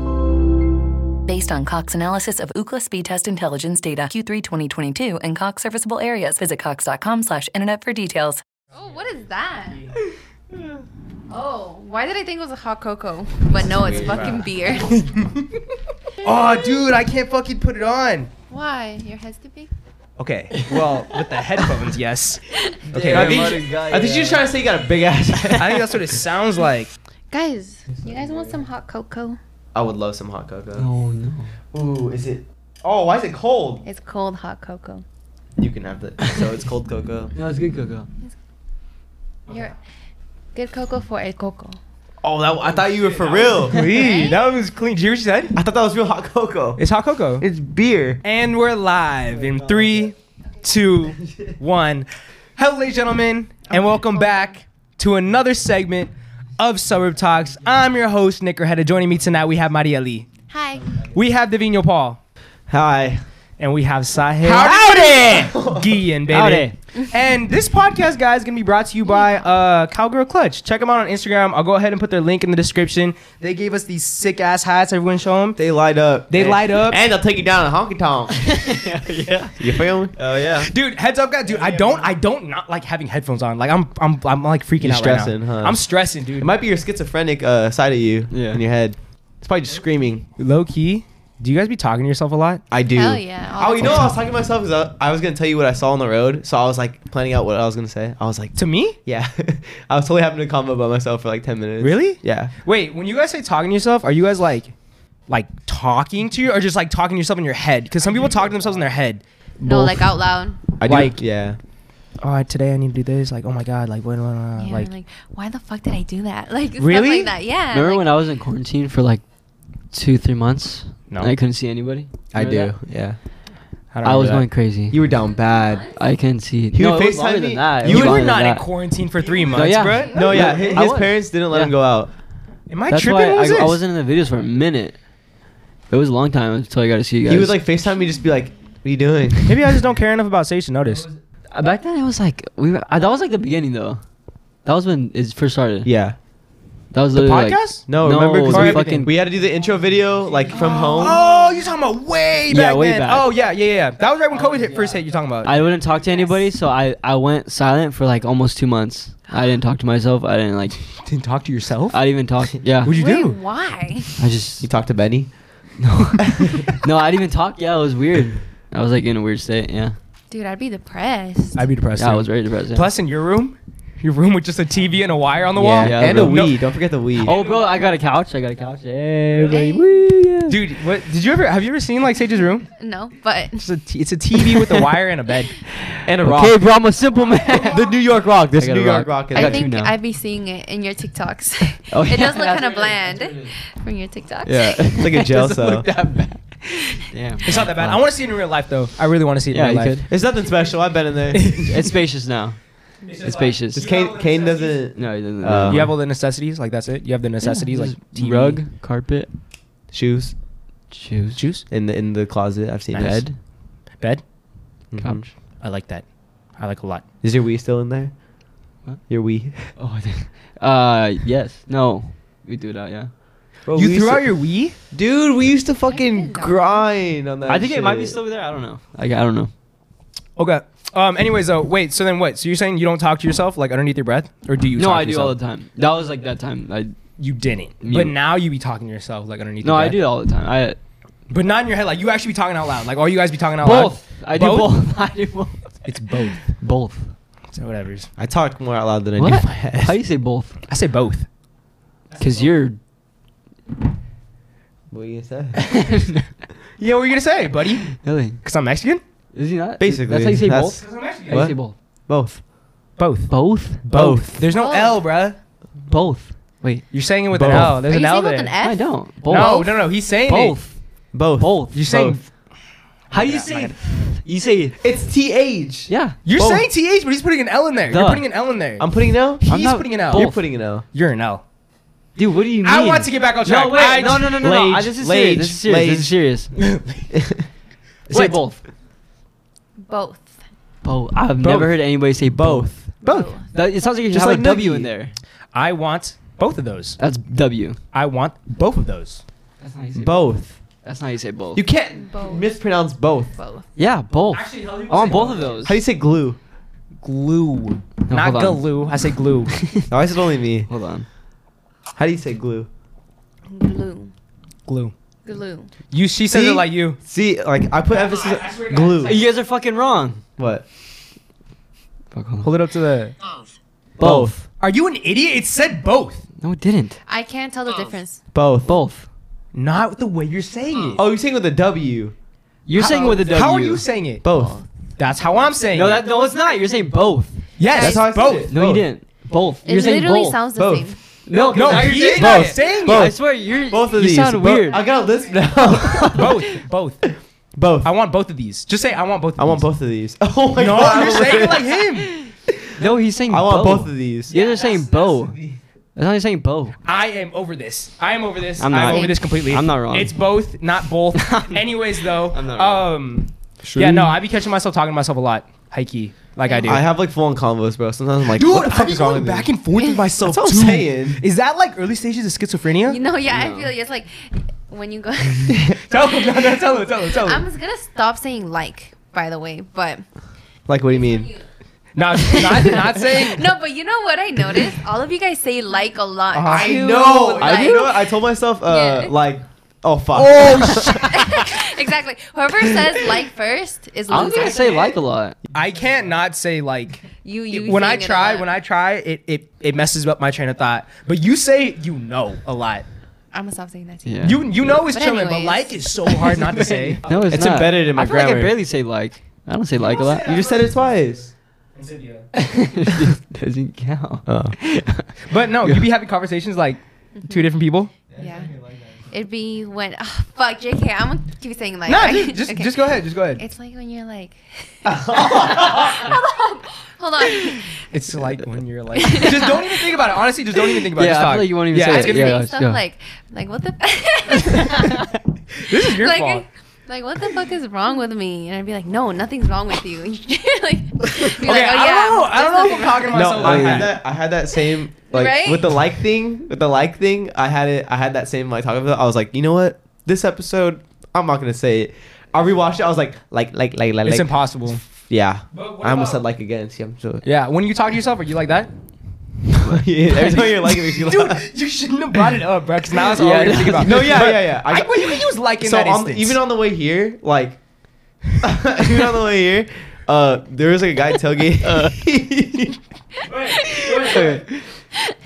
Based on Cox analysis of Ookla speed test intelligence data Q3 2022 and Cox serviceable areas, visit cox.com slash internet for details. Oh, what is that? Oh, why did I think it was a hot cocoa? But no, it's fucking beer. Oh, dude, I can't fucking put it on. why? Your head's too big? Okay, well, with the headphones, yes. Okay, Yeah, I, think, what a guy, I think she's trying to say you got a big ass. I think that's what it sounds like. Guys, you guys want some hot cocoa? I would love some hot cocoa. Oh no. Ooh, is it? Oh, why is it cold? It's cold hot cocoa. You can have that. So it's cold cocoa. No, it's good cocoa. Your good cocoa for el coco. Oh, that I thought you were for real. Wee, that was clean. Did you hear what she said? I thought that was real hot cocoa. It's hot cocoa. It's beer. And we're live in three, two, one. Hello, ladies and gentlemen, and welcome back to another segment of Suburb Talks. I'm your host, Nick Herheta. Joining me tonight, we have Maria Lee. Hi. We have Davino Paul. Hi. And we have Sahil. Howdy! Guillen, baby. And this podcast, guys, is going to be brought to you by uh, Cowgirl Clutch. Check them out on Instagram. I'll go ahead and put their link in the description. They gave us these sick ass hats. Everyone show them. They light up. They And- light up. And they'll take you down a honky tonk. yeah. you feel me? Oh yeah. Dude, heads up, guys. Dude, I don't, I don't not like having headphones on. Like, I'm, I'm, I'm like freaking You're out stressing, right now. huh? I'm stressing, dude. It might be your schizophrenic uh, side of you Yeah. in your head. It's probably just screaming. Low key, do you guys be talking to yourself a lot? I do. Hell yeah. all Oh, the you know, time. I was talking to myself because I, I was gonna tell you what I saw on the road, so I was like planning out what I was gonna say. I was like, To me? yeah, I was totally having a combo by myself for like ten minutes. Really? Yeah. Wait, when you guys say talking to yourself, are you guys like, like talking to you, or just like talking to yourself in your head? Because some people talk to themselves in their head. No, like out loud. I Like- do. Yeah. all right, today I need to do this. Like, oh my god, like, what, what, what, Yeah, like, like, why the fuck did I do that? Like stuff Really? like that. Yeah. Remember like- when I was in quarantine for like two, three months? No. And I couldn't see anybody. I do. Remember Yeah. how that? do I was do that? going crazy. You were down bad. I couldn't see. He no, would it was FaceTime longer me. than that. It You was You were longer than not in that. quarantine for three months, yeah. bro. No, yeah, I his, was. his parents didn't let him Yeah. go out. Am I That's tripping? why What is I, I this? wasn't in the videos for a minute. It was a long time until I got to see you guys. He would like Facetime me, just be like, "What are you doing?" Maybe I just don't care enough about Sage to notice. Uh, back then. It was like we. Were, uh, that was like the beginning though. That was when it first started. Yeah. That was literally like- podcast? No, remember? or it was Because we, everything. fucking. we had to do the intro video like from home. Oh, you're talking about way Yeah, back way then. back. Oh, Oh yeah, yeah, yeah. That was right when COVID hit first hit. You're talking about. I wouldn't talk to anybody, so I, I went silent for like almost two months. I didn't talk to myself. I didn't like. didn't talk to yourself. I didn't even talk. Yeah. What'd you Wait, do? why? I just You talked to Benny. no. no, I didn't even talk. Yeah, it was weird. I was like in a weird state. Yeah. Dude, I'd be depressed. I'd be depressed. Yeah, I too. was very depressed. yeah. Plus, in your room, your room with just a TV and a wire on the Yeah, wall. yeah, and a bro. weed. No. Don't forget the weed. Oh, bro, I got a couch. I got a couch. Hey, Really? baby, woo, yeah. Dude, what did you ever have you ever seen like Sage's room? no, but It's a, t- it's a TV with a wire and a bed. and a rock. Okay, bro, I'm a simple man. The New York rock. This I got New a York rock. rock. is I I got think you now. I'd be seeing it in your TikToks. Oh, it yeah. does look That's kind of what it bland is, that's what it from your TikToks. Yeah, it's like a jail Doesn't cell. look that bad. Damn, It's not that bad. I want to see it in real life though. I really want to see it Yeah, in you real life. could. It's nothing special. I've been in there. It's spacious now. It's spacious. Just Kane, Kane doesn't. No, it doesn't. Uh, You have all the necessities, like that's it. You have the necessities, like TV. rug, carpet, shoes shoes, juice, in the in the closet. I've seen Nice. this. bed, bed. Mhm. couch. I like that. I like a lot. Is your Wii still in there? Mm-hmm. What? Your Wii. Oh, I think- uh, yes. No, we do it out. Yeah. Bro, we you threw used out to- your Wii? Dude, we used to did that. fucking grind on that. I think it might be shit. still there. I don't know. Like I don't know. Okay. Um. Anyways, though, wait. So then, what? So you're saying you don't talk to yourself, like underneath your breath, or do you? no, talk I to do all the time. That was like that time. I time. You didn't, You- but now you be talking to yourself, like underneath. no, your I breath. do it all the time. I But not in your head. Like you actually be talking out loud. Like all you guys be talking out loud. both. Oh, I do Both? both. I do both. It's both. Both. So whatever's. I talk more out loud than I do in my head. How do you say both? I say both. Cause you're. What you gonna say? Yeah. What were you gonna say, buddy? really? Cause I'm Mexican. Is he not? Basically, That's how you say that's- both. Cause I'm Mexican. How you say What? both. Both. Both. Both. Both. There's no Both. L, bruh. Both. Wait. You're saying it with Both. an L. There's Are an you L saying there. with an F? I don't. Both. No, no, no. He's saying it. Both. Both. Both. You're saying Both. How do you say? You say It's th. yeah. You're Both. saying th, but he's putting an L in there. You're Duh. putting an L in there. I'm putting an L. He's I'm not- putting an L. You're both. putting an L. You're an L. Dude, what do you mean? I want to get back on track. No, wait, I- no, no, no, no, no. Lage, I- this is Lage, serious. This is serious. This is serious. Say Wait. both. Both. Both. I've Both. never heard anybody say both. Both. That, it sounds like you Just just have like a W Nike. in there. I want both of those. That's W. I want both of those. That's not both. That's not how you say both. You can't Both. mispronounce both. Both. yeah, both. I want both of those. How do you say glue? Glue. No, Not hold on. glue. I say glue. Oh, I said only me. Hold on. How do you say glue? Glue. glue. Glue. You. She says See? it like you. See, like I put emphasis on glue. You guys are fucking wrong. What? Fuck, hold on. Hold it up to the. Both. Are you an idiot? It said both. No, it didn't. I can't tell the difference. Both. Both. Not the way you're saying it. Oh, you're saying with a W. You're saying with a W. How are you saying it? Both. That's how I'm saying. No, it. that, no, it's not. You're saying both. Yes, That's how I said both. it. No, Both. you didn't. Both. It you're saying literally both. sounds the Both. same. no, No, now you're he saying is both. not saying I it. swear, you're. Both of you these. sound Both- weird. I got a list now. Both. Both. both. I want both of these. Just say I want both. Of I want these. both of these. Oh my No, god. you're saying it like him. no, he's saying. I want both. both of these. You're just saying bow. That's not you're saying bow. I am over this. I am over this. I'm I'm, not. over this completely. I'm not wrong. It's both, not both. Anyways, though. I'm not wrong. Um. Yeah, no, I be catching myself talking to myself a lot, hikey, like I do. I have like full on combos, bro. Sometimes I'm like, Dude, what the I fuck be is wrong going with back me? and forth with myself That's too. what I'm saying. Is that like early stages of schizophrenia? You know, yeah, No. I feel it's like when you go. Tell him, no, no, tell him, tell him, tell I'm him. just gonna stop saying like, by the way, but Like, what do you mean? No, not, not saying. no, but you know what I noticed? All of you guys say like a lot. I too, know. like- I, you know what? I told myself, uh, Yeah. like, oh fuck. Oh, shit. exactly. Whoever says like first is I'm loser. gonna say like a lot. I can't not say like. you. You. when I saying it a try, lot. when I try, it, it it messes up my train of thought. But you say you know a lot. I'm gonna stop saying that to you. Yeah. You you know is But chilling, but anyways. like is so hard not to say. No, it's, It's not. embedded in my I feel like I grammar. barely say like. I don't say like a lot. you just said it twice. It doesn't count. Oh. But no, you be having conversations like two different people. Yeah. It'd be when oh, fuck JK. I'm gonna keep saying like. No, I- just just, okay. just go ahead, just go ahead. It's like when you're like. hold on. Hold on. It's like when you're like, just don't even think about it. Honestly, just don't even think about it. Yeah, Just I feel talk. like you won't even yeah, say it's it. gonna Yeah, be- saying yeah, stuff yeah. like like what the. This is your like, fault. like what the fuck is wrong with me? And I'd be like, no, nothing's wrong with you. like, be like, oh, Okay, I don't know. I don't know if I'm talking about No, myself. I like had that. that. I had that same like Right? with the like thing. With the like thing, I had it. I had that same like talking about. I was like, you know what? This episode, I'm not gonna say it. I rewatched it. I was like, like, like, like, like. It's like, impossible. Yeah. But what I almost about- said like again. See, I'm so. Yeah, when you talk to yourself, are you like that? Yeah, Every time you're like, it makes you Dude, laugh. you shouldn't have brought it up, bro. Because now it's all Yeah, we're thinking about. No, yeah, But yeah, yeah. I, I- but you can use like in so that on, instance. even on the way here, like even on the way here, uh, there was like a guy tailgate.